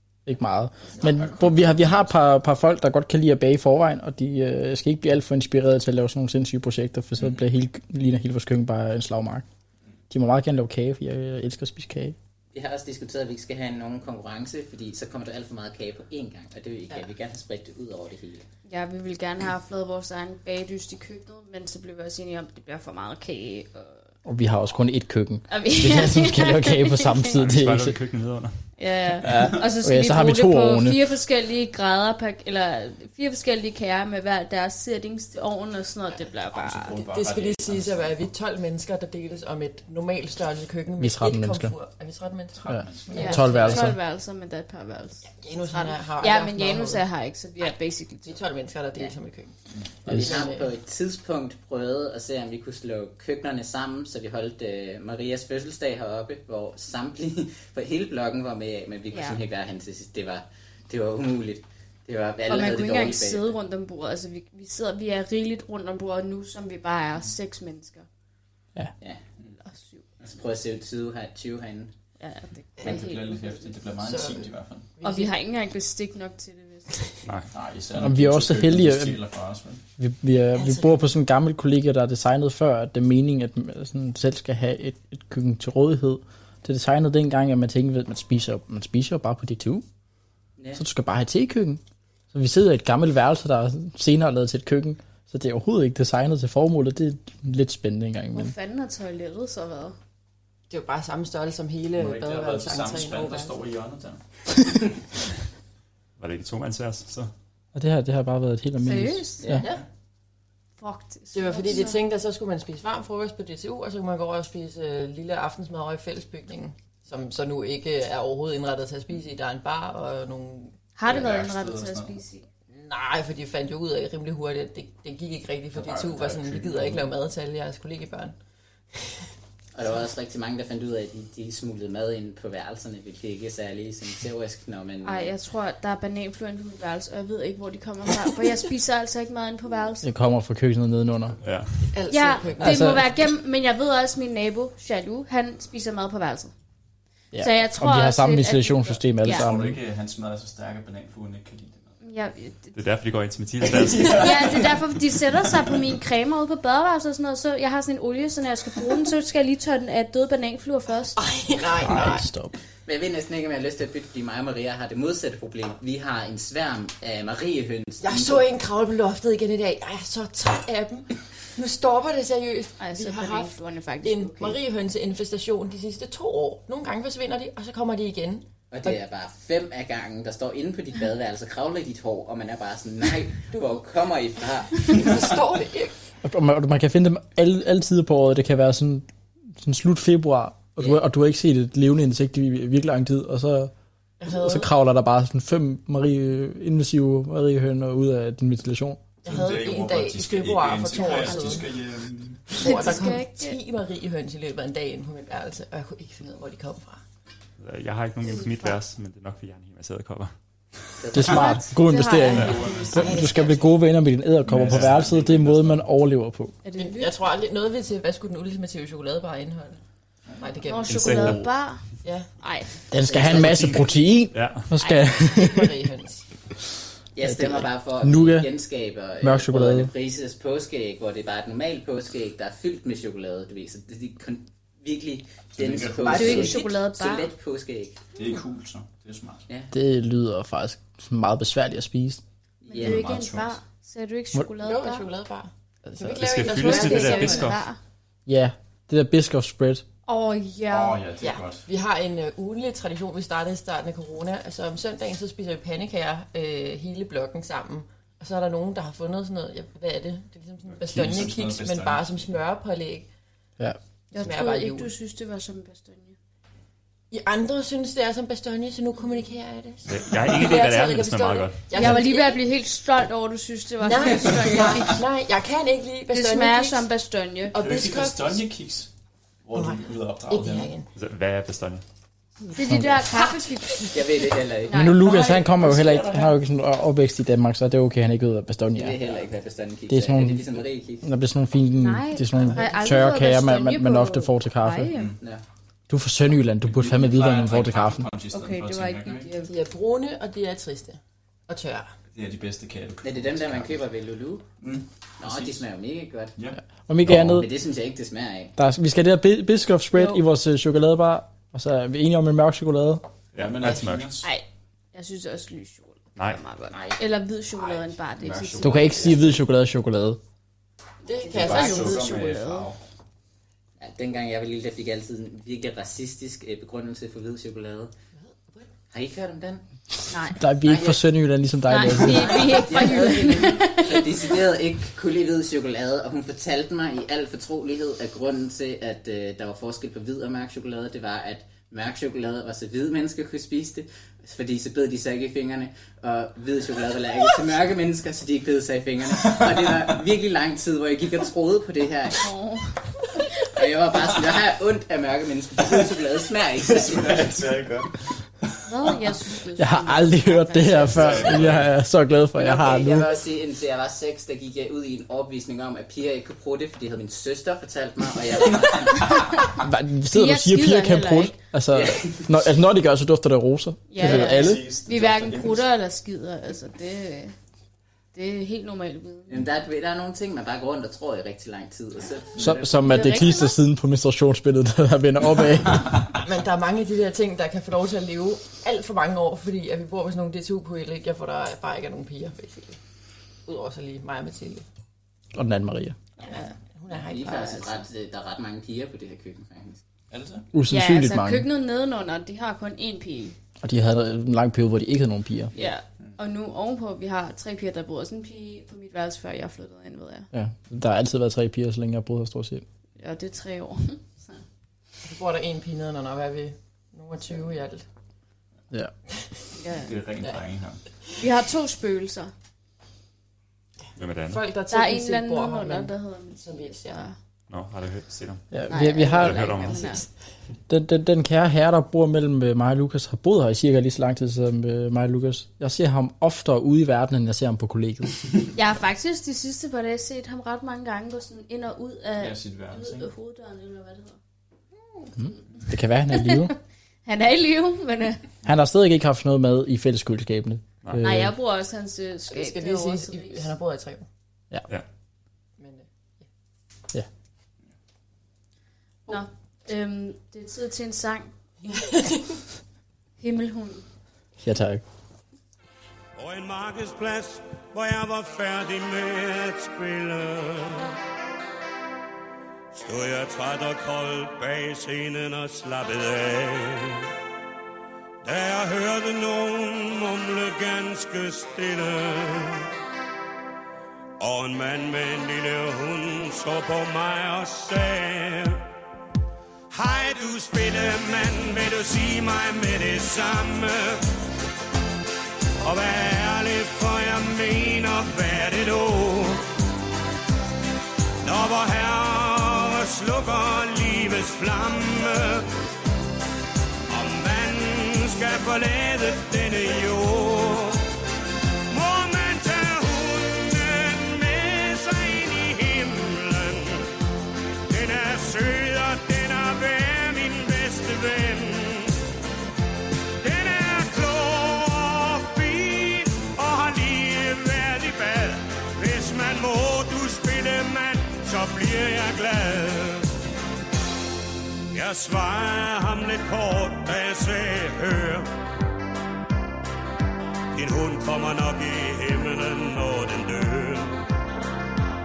ikke meget. Men hvor vi har, vi har et par, par folk, der godt kan lide at bage i forvejen, og de øh, skal ikke blive alt for inspireret til at lave sådan nogle sindssyge projekter, for så bliver hele, ligner hele vores køkken bare en slagmark. De må meget gerne lave kage, for jeg, jeg elsker at spise kage. Vi har også diskuteret, at vi ikke skal have nogen konkurrence, fordi så kommer der alt for meget kage på én gang, og det vil vi ikke have. Vi vil gerne have spredt det ud over det hele. Ja, vi ville gerne have haft lavet vores egen bagdyst i køkkenet, men så blev vi også enige om, at det bliver for meget kage. Og... Og vi har også kun ét køkken. Og vi... Hvis jeg synes, skal lave kage på samme tid, Vi det skal er bare ikke lukke så- køkkenet nedenunder. Ja, ja. og så skal Okay, okay, vi så har bruge vi to det på ovne. fire forskellige grader, per, eller fire forskellige kager med hver deres settings til ovnen og sådan noget. Det bliver bare... Hun var Det skal ret lige ældre. siges at være, at vi er 12 mennesker, der deles om et normalt størrelse køkken. Vi er 13 mennesker. komfur. Er vi 13 mennesker? Ja. Ja, 12 værelser. 12 værelser, men der er et par værelser. Janus han er- har aldrig Ja, haft men noget Janus hoved. er her ikke, så vi er basically Vi er to. 12 mennesker, der deles om et køkken. Og vi Yes. har på et tidspunkt prøvet at se, om vi kunne slå køkkenerne sammen, så vi holdt øh, Marias fødselsdag heroppe, hvor samtlige på hele blokken var med, men vi kunne Ja. ja. simpelthen ikke være hen til sidst. Det var, det var umuligt. Det var, alle Og havde man kunne det ikke engang dårligt bag. sidde rundt om bordet. Altså, vi, vi, sidder, vi er rigeligt rundt om bordet nu, som vi bare er seks mennesker. Ja. Eller syv. Så prøv at se 20, her, 20 herinde. Ja, det er Men det bliver lidt helt... hæftigt. Det bliver meget Så- intimt i hvert fald. Og vi har ikke engang bestik nok til det. hvis- Nej, Nej, især Og vi er også køkkenet, heldige, de at- stjæler fra os, vel? Vi, vi, er, vi bor på sådan en gammel kollega, der er designet før, at det er meningen, at man sådan selv skal have et, et køkken til rådighed. Det er designet dengang, at man tænkte, at man spiser, jo- man spiser jo bare på DTU. Ja. Så du skal bare have te i køkken. Så vi sidder i et gammelt værelse, der er senere lavet til et køkken. Så det er overhovedet ikke designet til formålet. Det er lidt spændende engang. Hvor Men fanden har toilettet så været? Det er jo bare samme størrelse som hele Må det ikke det har været badeværelset, det samme entréen spand, og der står i hjørnet der? var det ikke to mandsværs, så og det her, det har bare været et helt almindeligt. Seriøst? Ja. Ja. Fuck, det, Det var fordi, de det tænkte, at så skulle man spise varm frokost på DTU, og så kunne man gå over og spise øh, lille aftensmad over i fællesbygningen. som så nu ikke er overhovedet indrettet til at spise i. Der er en bar og nogle... Har det Ja, været værksted indrettet og til at sådan noget. spise i? Nej, for de fandt jo ud af rimelig hurtigt, at det, det gik ikke rigtigt, for de Nej, to der var er sådan, vi køkken gider ikke lave derude." mad til alle jeres kollegebørn. Og der var også rigtig mange, der fandt ud af, at de, de smuglede mad ind på værelserne, hvilket ikke er særlig sådan, teorisk, når man... Ej, jeg tror, der er bananfluen på mit værelse, og jeg ved ikke, hvor de kommer fra, for jeg spiser altså ikke mad inde på værelset. Det kommer fra køkkenet nedenunder. Ja. Altid Ja, køkken. det Altså- må være gennem, men jeg ved også, at min nabo, Jalu, han spiser mad på værelset. Ja. Så jeg Om tror de har også, samme at- ventilationssystem alle Ja. Tror du sammen. ikke, at hans mad er så stærk, at bananfluen ikke kan lide det? mad? Ja, Det er derfor, de går ind til Mathias værelse. ja, det er derfor, de sætter sig på mine cremer ude på badeværelset og sådan noget. Så jeg har sådan en olie, så når jeg skal bruge den, så skal jeg lige tørre den af døde bananfluer først. nej, Nej, nej. stop. Men jeg ved næsten ikke, om jeg har lyst til at bytte, fordi mig og Maria har det modsatte problem. Vi har en sværm af mariehøns. Jeg så en kravle på loftet igen i dag. Jeg er så træt af dem. Nu stopper det seriøst. Ej, så Vi har haft bananfluerne faktisk en okay. mariehønseinfestation de sidste to år. Nogle gange forsvinder de, og så kommer de igen. Og det er bare fem af gangen, der står inde på dit badeværelse og kravler i dit hår, og man er bare sådan, nej, hvor kommer I fra? Jeg forstår det ikke. Og man, man kan finde dem alle, alle tider på året. Det kan være sådan, sådan slut februar, og du, har- og du har ikke set et levende insekt i virkelig lang tid, og så, Jeg og så havde, kravler der bare sådan fem Marie, øh, invasive mariehøner ud af din ventilation. jeg havde ikke en robot, dag de i skal ikke februar for to år integreres, De siden, skal hjem. hvor der De skal kom ikke- 10 mariehøns i løbet af en dag ind på mit værelse, og jeg kunne ikke finde ud af, hvor de kom fra. Jeg har ikke nogen inde på mit værelse, men det er nok, fordi jeg har en hel masse æderkopper. Det er smart. God investering. Du skal blive gode venner med din æderkopper på værelset. Det er måden, man overlever på. Er det en lyd? Jeg tror aldrig, noget ved til, hvad skulle den ultimative chokoladebar indeholde? Nej, det kan Nå, jeg ikke. chokoladebar. Ja, Ej, Den skal have en masse protein. Ja. Så skal mariehøns. Jeg stemmer bare for, at Nougat. vi genskaber øh, Mørk chokolade. Brødrene Prises påskeæg, hvor det er bare et normalt påskeæg, der er fyldt med chokolade, du ved. Så det er kon- virkelig dens det er- påskeæg. det er jo ikke chokoladebar. Så let påskeæg. Det er cool, så. Det er smart. det lyder faktisk meget besværligt at spise. men det Ja, er jo meget ikke en tungt. bar. Så er du ikke Jo, en chokoladebar? chokoladebar. Kan vi ikke Altså, Det lave skal en, der fyldes smager til det lidt der af- biskop. Ja, det der biskop spread. Åh, oh, ja. Åh oh, ja, det Ja, er godt. vi har en øh, ugenlig tradition, vi startede i starten af corona. Altså om søndagen, så spiser vi pandekager øh, hele blokken sammen. Og så er der nogen, der har fundet sådan noget, ja, hvad er det? Det er ligesom sådan som en sådan noget bastogne-kiks, men bastogne. bare som smørpålæg. Ja. Jeg smager troede bare ikke, jul. du synes, det var som bastogne. I andre synes, det er som bastogne, så nu kommunikerer jeg det. Ja, Jeg har ingen idé, hvad det er, men det Flertallet kan smager meget forstå godt. det. Jeg, Jeg var lige ved at blive helt stolt over, at du synes, det var som Nej, bastogne. nej, nej, jeg kan ikke lide Det bastogne. smager som bastogne. Og Det er ikke biskop. kastanjekiks, hvor du er blevet opdraget Ikke det her henne. igen. Altså, Hvad er bastogne? Det er de der kaffekiks. Jeg ved det heller ikke. Nej. Nej. Men nu Lukas, han kommer jo heller ikke, han har jo ikke sådan en opvækst i Danmark, så det er okay, han ikke ved, hvad bastogne Jeg ved er. heller ikke, hvad bestanden kigger. Det er sådan Er det nogle- ligesom Marie-kiks? Når det er sådan nogle fine, Nej, det er sådan har nogle jeg aldrig tørre fået kager, man, bastogne man, man på ofte får til kaffe. plejehjem? Nå. Du er fra Sønderjylland, du burde fandme vide, hvad man får til kaffen. Okay, det var ikke mit hjem. øh, De er brune, og de er triste. Og tørre. Det er de bedste kager, du Er det dem der, man køber ved Lulu? Mm. Nå, de smager jo mega godt. Ja. Om ikke andet, Men det synes jeg ikke, det smager af. der er, vi skal have det her bi- biskop spread Jo. i vores øh, chokoladebar, og så er vi enige om en mørk chokolade. Ja, men det smager godt. Nej, jeg synes også lys chokolade. Nej, er meget godt. Eller hvid chokolade er en bar, det er Mørk tit. Du kan ikke sige hvid chokolade er chokolade. Det kan jeg bare så sukker. jo. Ja, dengang jeg var lille, der fik jeg altid en virkelig racistisk øh, begrundelse for hvid chokolade. Har I ikke hørt om den? Nej. Der er vi ikke Nej, fra Sønderjylland, ligesom dig. Nej, Lasse. vi, vi er ikke fra Jeg havde Jylland. en veninde, der decideret ikke kunne lide hvid chokolade, og hun fortalte mig i al fortrolighed, at grunden til, at øh, der var forskel på hvid og mørk chokolade, det var, at mørk chokolade var så hvide mennesker kunne spise det, fordi så bed de sig ikke i fingrene, og hvid chokolade var lærket til mørke mennesker, så de ikke bed sig i fingrene. Og det var virkelig lang tid, hvor jeg gik og troede på det her. Åh. Og jeg var bare sådan, jeg har ondt af mørke mennesker, for hvid chokolade smager ikke særlig godt. Det smager ikke godt. Hvad? Jeg synes, det er Jeg har aldrig hørt det her før, men jeg er så glad for, at jeg har okay, nu. Jeg vil også sige, indtil jeg var 6, der gik jeg ud i en overbevisning om, at piger ikke kunne bruge det, fordi det havde min søster fortalt mig, og jeg var bare sådan, Hvad, Sidder du og siger, at skider piger kan heller brudt? ikke. Altså, når, altså, når de gør, så dufter der roser. Ja, det ved ja. alle. Vi er hverken krutter eller skider. Altså, det, det er helt normalt viden. Jamen, der, er, der er nogle ting, man bare går rundt og tror i rigtig lang tid. Og så, Som, som er Det er det rigtigt klister nok. siden på menstruationsbilledet, der vender opad. Men der er mange af de der ting, der kan få lov til at leve alt for mange år, fordi at vi bor på sådan nogle DTU-kollegier, hvor der bare ikke er nogen piger, basically. Udover så lige mig og Mathilde. Og den anden Maria. Hun er her ikke lige bare, faktisk, altså. ret, øh, der er ret mange piger på det her køkken, faktisk. Er det det? Ja, Usandsynligt altså mange. køkkenet nedenunder, de har kun én pige. Og de havde en lang periode, hvor de ikke havde nogen piger. Ja. Og nu ovenpå, vi har tre piger, der bor. Sådan en pige på mit værelse, før jeg flyttede ind, ved jeg. Ja. Der har altid været tre piger, så længe jeg har boet her stort set. Og det er tre år. Så bor der en pige nedenunder, og hvad er vi? Nu er 20 i alt. Ja. Ja, ja. Det er rent drenge her. Vi har to spøgelser. Hvem er det andet? Folk, der, Der er en teknisk eller anden bor her, nedenunder, men der hedder Mr. Som vi ikke ser. Ja. Nå, har du hørt set ham? ja Nej, vi, vi har jeg ved hørt om ikke, ham. hvem han er. den, den, den kære herre, der bor mellem øh, mig og Lukas, har boet her i cirka lige så lang tid som øh, mig og Lukas. Jeg ser ham oftere ude i verden, end jeg ser ham på kollegiet. Jeg har faktisk de sidste par dage set ham ret mange gange gå sådan ind og ud af, Ja, sit værelse, ud ikke? af hoveddøren, eller hvad det hedder. Det kan være, han er i live. Han er i live, men øh, Han har stadig ikke haft noget med i fælleskøleskabene. Nej. nej, jeg bruger også hans øh, skab Det Øh, skal lige derovre sige, til at ris. han har boet her i tre år. Ja. Ja. Men, øh, Nå, øhm, det er tid til en sang. Himmelhund. Ja, tak. Og en markedsplads, hvor jeg var færdig med at spille Stod jeg træt og kold bag scenen og slappede af Da jeg hørte nogen mumle ganske stille Og en mand med en lille hund så på mig og sagde Hej du spillemand, vil du sige mig med det samme og vær ærlig, for jeg mener, hvad er det du? Når vor herre slukker livets flamme, om man skal forlade denne jord. Må man tage hunden med sig ind i himlen? Den er sød, og den er værd, min bedste ven. Den er klog og fin og har lige været i bad. Hvis man må du spille mand, så bliver jeg glad. Jeg svarer ham lidt kort, da jeg sagde, hør. Din hund kommer nok i himlen, når den dør.